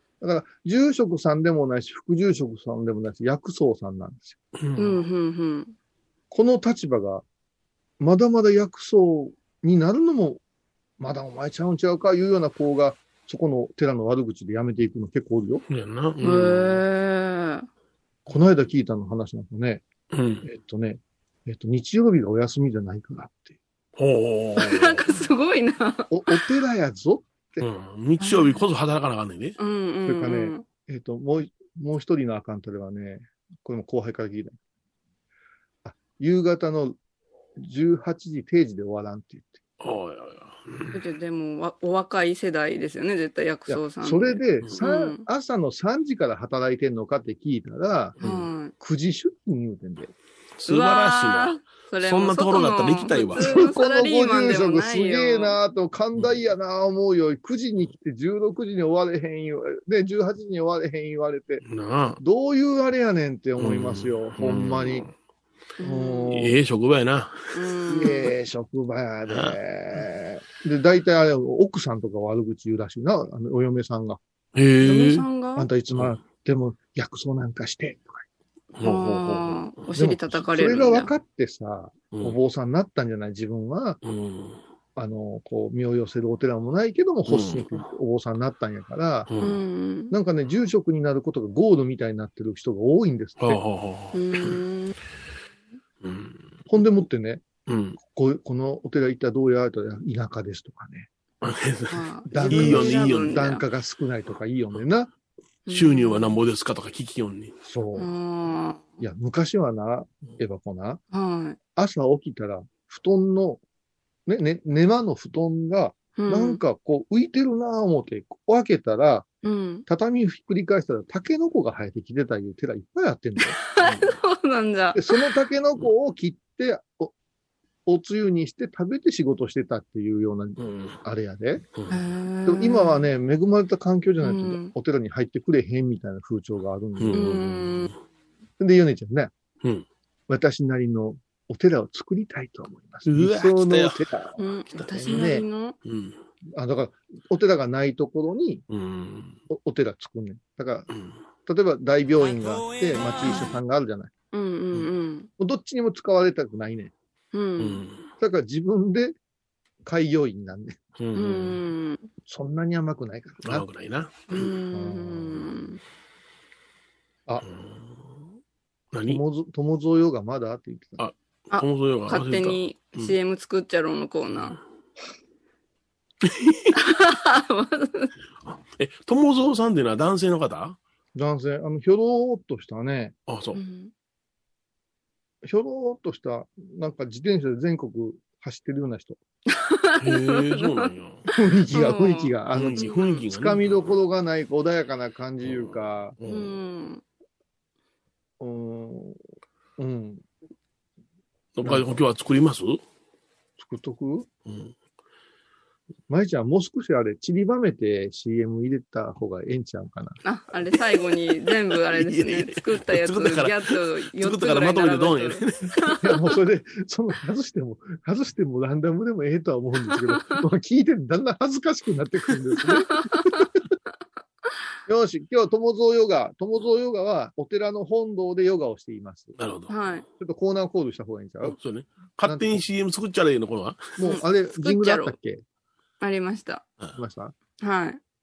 から、住職さんでもないし、副住職さんでもないし、薬草さんなんですよ。うんうん、ふんふん。この立場が、まだまだ薬草になるのも、まだお前ちゃうんちゃうか、いうような子が、そこの寺の悪口で辞めていくの結構おるよ。そうやんな。うんへえ。この間聞いたの話なんかね、うん。えっとね、えっと、日曜日がお休みじゃないからって。ほう。なんかすごいな。お、お寺やぞ。うん日曜日こそ働かなあかんねんで。うんうんというかねうん。えっ、と、もう、もう一人のアカウントではね、これも後輩から聞いた。あ、夕方の18時定時で終わらんって言って。おいおいだってでもわお若い世代ですよね絶対薬いや草さんってそれで、さうん朝の3時から働いてんのかって聞いたら、おい。うんはい9時出勤言うてんで。素晴らしいな。それそんもなところだったら行きたいわ外このの普通のサラごリーマン住でも職なすいよげえなぁと、寛大やなぁ思うよ。9時に来て16時に終われへんよ。で、18時に終われへん言われて、なあ。どういうあれやねんって思いますよ。うほんまに。。うんうんええ職場やな。うんええ、職場やで。で、大体あれ、奥さんとか悪口言うらしいな、あのお嫁さんが。へ嫁えさ。んがあんたいつまでも薬草なんかして、とかほうほうほあーお尻叩かれるでんもだそれが分かってさ、う。お坊さんになったんじゃない自分は、うん。あの、こう、身を寄せるお寺もないけども、欲しいお坊さんになったんやから、う。うんんなんかね、住職になることがゴールみたいになってる人が多いんですっほうて。ほうほうんう。うん。ほんでもってね、うん。こうこのお寺行ったらどうやらと田舎ですとかね。あだいいよねいいよね檀家が少ないとかいいよねな。収入はなんぼですかとか聞きよんに。そう。あいや、昔はな、エヴァ子な、ーはい朝起きたら、布団の、ね、ね、寝間の布団が、うんなんかこう浮いてるなぁ思って、こう開けたら、うん畳ひっくり返したら、タケノコが生えてきてたいう寺いっぱいあってんだよ。そうなんじゃで、そのタケノコを切って、お、おつゆにして食べて仕事してたっていうような、うん。あれやで。ででも今はね、恵まれた環境じゃないとうん、お寺に入ってくれへんみたいな風潮があるんでう。うんん。で、ヨネちゃんね、うん私なりのお寺を作りたいと思います。うわ理想来たのよお寺。うん私なりのうん。あ、だから、お寺がないところにうん。おお寺作んねん。だかうん。ら、例えば大病院があって、町医者さんがあるじゃない。うんうんもうどっちにも使われたくないねん。うんううんん。だから自分で開業医になんねん。う。うんんそんなに甘くないから長な。くないな。うんうん何友ぞ友蔵用がまだって言ってた。あ友蔵が勝手。に CM 作っちゃろうのコーナー。え、友蔵さんっていうのは男性の方男性、あの、ひょろーっとしたね、あ、そうう。んひょろーっとした、なんか自転車で全国走ってるような 人。へえ、そうなんや。雰囲気が、うん雰囲気が、あの、雰囲気雰囲気がね。つかみどころがない穏やかな感じいうか、う。うんんうーん、うん、どっかで今日は作ります作っとくうん。舞ちゃん、もう少しあれ、散りばめて CM 入れた方がええんちゃうかな。あ、あれ最後に全部あれですいやいやいね。や作ったやつ、ギ作ったかャらッと4作っつぐたかららいまとめ並べてドとンやるね。いや、もうそれで、その外しても、外してもランダムでもええとは思うんですけ ど、まあ聞いてだんだん恥ずかしくなってくるんですね。よし、今日は友蔵ヨガ。友蔵ヨガはお寺の本堂でヨガをしています。ちなるほど。はい。ょっとコーナーコールした方がいいんちゃうそうね。勝手に CM 作っちゃれの頃は。もう、あれ、作っちゃろうジングルあったっけありました。来ましたはい。